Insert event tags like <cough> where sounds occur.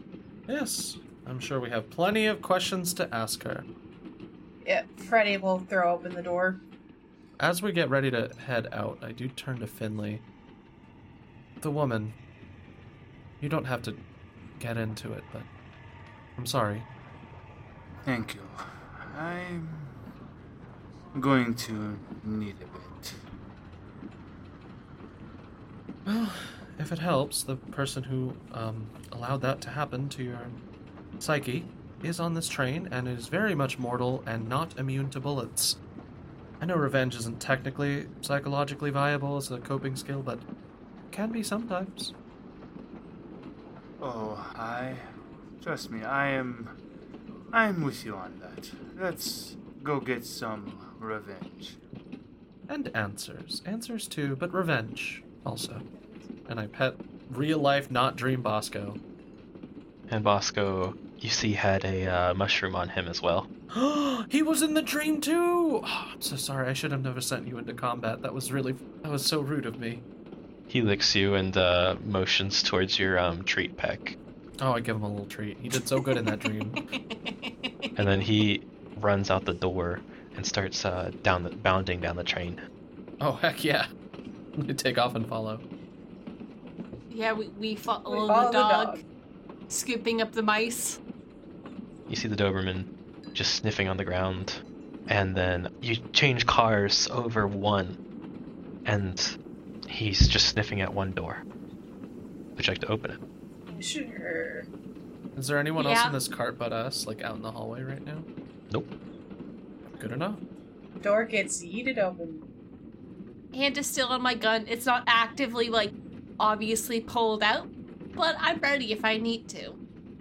Yes, I'm sure we have plenty of questions to ask her. Yep, Freddy will throw open the door. As we get ready to head out, I do turn to Finley. The woman. You don't have to get into it, but I'm sorry. Thank you. I'm going to need a bit. Well, if it helps, the person who um, allowed that to happen to your psyche is on this train and is very much mortal and not immune to bullets. I know revenge isn't technically psychologically viable as a coping skill, but can be sometimes. Oh, I trust me. I am. I'm with you on that. Let's go get some revenge. And answers. Answers too, but revenge also. And I pet real life, not dream Bosco. <gasps> And Bosco, you see, had a uh, mushroom on him as well. he was in the dream too! <sighs> Oh, I'm so sorry, I should have never sent you into combat. That was really, that was so rude of me. He licks you and uh, motions towards your um, treat pack, Oh, I give him a little treat. He did so good in that <laughs> dream. and then he runs out the door and starts uh, down the, bounding down the train. Oh, heck yeah. <laughs> I take off and follow. Yeah, we, we follow, We follow the, dog, scooping up the mice. You see the Doberman just sniffing on the ground, and then you change cars over one, and he's just sniffing at one door. Would you like to open it? Sure. Is there anyone else Yeah. in this cart but us, like out in the hallway right now? Nope. Good enough. <laughs> Door gets yeeted open. Hand is still on my gun. It's not actively, like, obviously pulled out, but I'm ready if I need to.